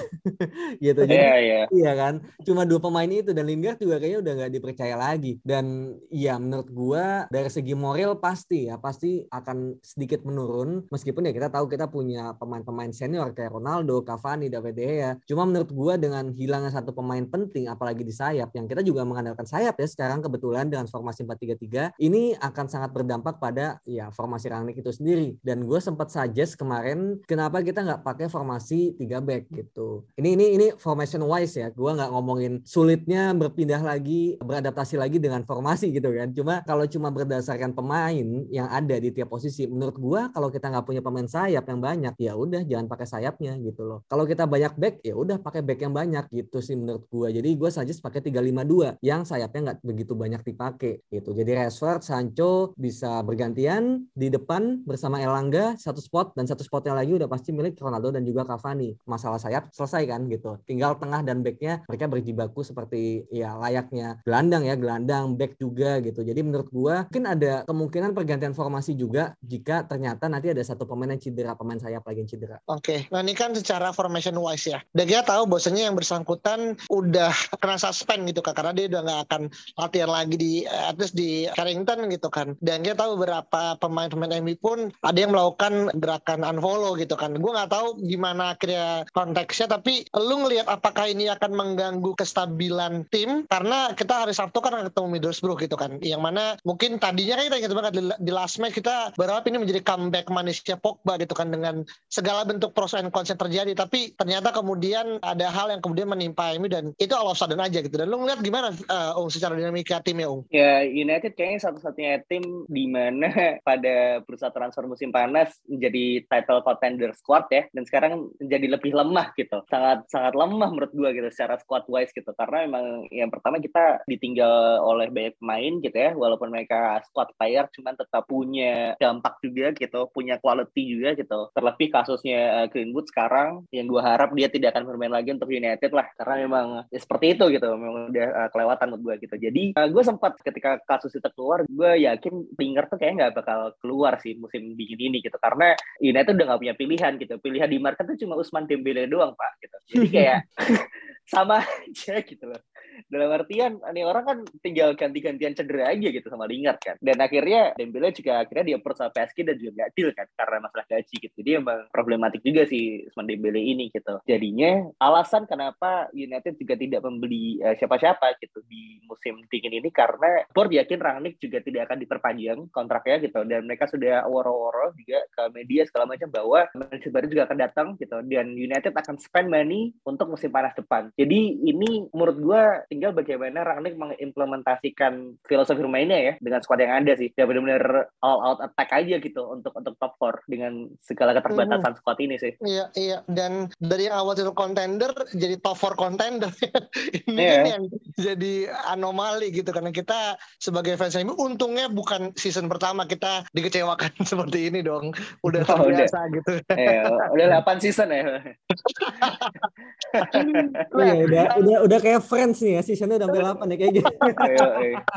Gitu jadi yeah, yeah. iya kan? Cuma dua pemain itu dan Lingard juga kayaknya udah nggak dipercaya lagi dan ya menurut gua dari segi moral pasti ya pasti akan sedikit menurun meskipun ya kita tahu kita punya pemain-pemain senior kayak Ronaldo, Cavani, David De Gea. Cuma menurut gua dengan hilangnya satu pemain penting apalagi di sayap yang kita juga mengandalkan sayap ya sekarang kebetulan dengan formasi 4-3-3 ini akan sangat berdampak pada ya formasi Rangnick itu sendiri dan gue sempat suggest kemarin kenapa kita nggak pakai formasi 3 back gitu. Ini ini ini formation wise ya. Gua nggak ngomongin sulitnya berpindah lagi beradaptasi lagi dengan formasi gitu kan. Cuma kalau cuma berdasarkan pemain yang ada di tiap posisi, menurut gua kalau kita nggak punya pemain sayap yang banyak, ya udah jangan pakai sayapnya gitu loh. Kalau kita banyak back, ya udah pakai back yang banyak gitu sih menurut gua. Jadi gua saja pakai 352 yang sayapnya nggak begitu banyak dipakai gitu. Jadi Rashford, Sancho bisa bergantian di depan bersama Elangga satu spot dan satu spotnya lagi udah pasti milik Ronaldo dan juga Cavani. Masalah sayap selesai kan gitu. Tinggal tengah dan backnya mereka berjibaku seperti ya layaknya gelandang ya, gelandang back juga gitu. Jadi menurut gua mungkin ada kemungkinan pergantian formasi juga jika ternyata nanti ada satu pemain yang cedera, pemain sayap lagi yang cedera. Oke, okay. nah ini kan secara formation wise ya. Dan kita tahu bahwasanya yang bersangkutan udah kena suspend gitu kan karena dia udah nggak akan latihan lagi di at least di Carrington gitu kan. Dan kita tahu beberapa pemain-pemain MU pun ada yang melakukan gerakan unfollow gitu kan. Gue nggak tahu gimana akhirnya konteksnya tapi lu ngelihat apakah ini akan mengganggu kestabilan tim karena kita hari Sabtu kan ketemu Middlesbrough gitu kan. Yang mana mungkin tadinya kan kita ingat banget di, di last match kita berharap ini menjadi comeback manisnya Pogba gitu kan dengan segala bentuk pros and cons terjadi tapi ternyata kemudian ada hal yang kemudian menimpa MU dan itu all of sudden aja gitu. Dan lu ngeliat gimana uh, Ung secara dinamika timnya Ung? Ya United kayaknya satu-satunya tim di mana pada bursa transfer musim panas menjadi title contender squad ya dan sekarang menjadi lebih lemah gitu. Sangat sangat lemah menurut gua gitu secara squad wise gitu karena memang yang pertama kita ditinggal oleh banyak pemain gitu ya walaupun mereka squad player cuman tetap punya dampak juga gitu, punya quality juga gitu. Terlebih kasusnya uh, Greenwood sekarang yang gua harap dia tidak akan bermain lagi untuk United lah karena memang ya seperti itu gitu memang udah uh, kelewatan menurut gue gitu. Jadi uh, gue sempat ketika kasus itu keluar gue yakin Lingard tuh kayak nggak bakal keluar sih musim dingin ini gitu karena United udah nggak punya pilihan gitu. Pilihan di market tuh cuma Usman Dembele doang pak gitu. Jadi kayak sama aja gitu loh dalam artian ini orang kan tinggal ganti-gantian cedera aja gitu sama Lingard kan. Dan akhirnya Dembele juga akhirnya dia sama PSG dan juga nggak deal kan karena masalah gaji gitu. Jadi emang problematik juga sih Usman Dembele ini gitu. Jadinya alasan kenapa United juga tidak membeli uh, siapa-siapa gitu di musim dingin ini karena Board yakin Rangnick juga tidak akan diperpanjang kontraknya gitu. Dan mereka sudah woro-woro juga ke media segala macam bahwa manajer baru juga akan datang gitu. Dan United akan spend money untuk musim panas depan. Jadi ini menurut gue tinggal bagaimana Rangnick mengimplementasikan filosofi bermainnya ya dengan squad yang ada sih. Ya benar-benar all out attack aja gitu untuk untuk top 4 dengan segala keterbatasan hmm. squad ini sih. Iya, iya. Dan dari awal itu contender jadi top 4 contender. ini yeah. yang jadi anomali gitu karena kita sebagai fans MU untungnya bukan season pertama kita dikecewakan seperti ini dong. Udah oh, terbiasa udah. gitu. Eh, udah 8 season ya. iya, udah udah udah kayak Friends nih ya seasonnya udah sampai 8 ya kayak gitu. Iya, iya.